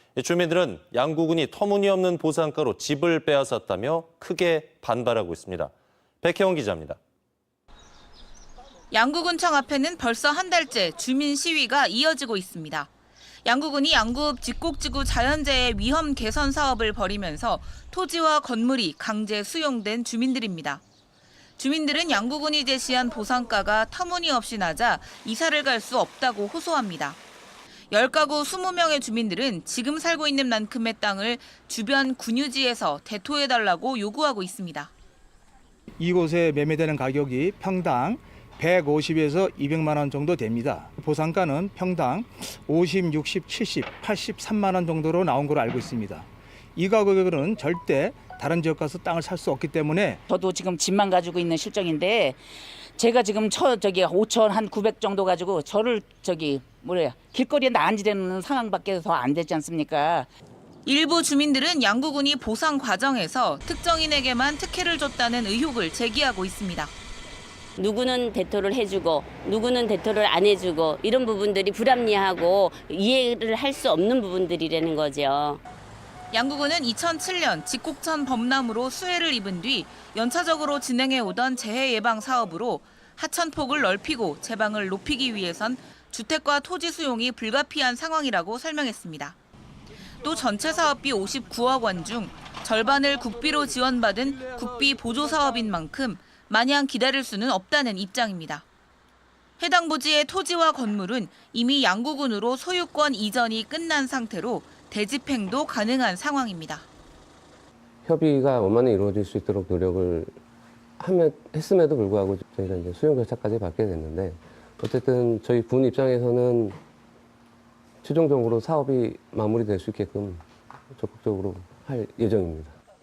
주민들은 양구군이 터무니없는 보상가로 집을 빼앗았다며 크게 반발하고 있습니다. 백혜원 기자입니다. 양구군청 앞에는 벌써 한 달째 주민 시위가 이어지고 있습니다. 양구군이 양구읍 직곡지구 자연재해 위험 개선 사업을 벌이면서 토지와 건물이 강제 수용된 주민들입니다. 주민들은 양구군이 제시한 보상가가 터무니없이 낮아 이사를 갈 수 없다고 호소합니다. 10가구 20명의 주민들은 지금 살고 있는 만큼의 땅을 주변 군유지에서 대토해달라고 요구하고 있습니다. 이곳에 매매되는 가격이 평당 150에서 200만 원 정도 됩니다. 보상가는 평당 50, 60, 70, 83만 원 정도로 나온 걸로 알고 있습니다. 이 가격으로는 절대 다른 지역 가서 땅을 살 수 없기 때문에 저도 지금 집만 가지고 있는 실정인데 제가 지금 처 저기 5천 한 900 정도 가지고 저를 저기 뭐래요 길거리에 난지되는 상황밖에 더 안 되지 않습니까? 일부 주민들은 양구군이 보상 과정에서 특정인에게만 특혜를 줬다는 의혹을 제기하고 있습니다. 누구는 대토를 해주고 누구는 대토를 안 해주고 이런 부분들이 불합리하고 이해를 할 수 없는 부분들이라는 거죠. 양구군은 2007년 직곡천 범람으로 수해를 입은 뒤 연차적으로 진행해 오던 재해 예방 사업으로 하천폭을 넓히고 제방을 높이기 위해선 주택과 토지 수용이 불가피한 상황이라고 설명했습니다. 또 전체 사업비 59억 원 중 절반을 국비로 지원받은 국비 보조 사업인 만큼 마냥 기다릴 수는 없다는 입장입니다. 해당 부지의 토지와 건물은 이미 양구군으로 소유권 이전이 끝난 상태로 대집행도 가능한 상황입니다. 협의가 원만히 이루어질 수 있도록 노력을 하면 했음에도 불구하고 저희가 이제 수용 절차까지 받게 됐는데 어쨌든 저희 군 입장에서는 최종적으로 사업이 마무리될 수 있게끔 적극적으로 할 예정입니다.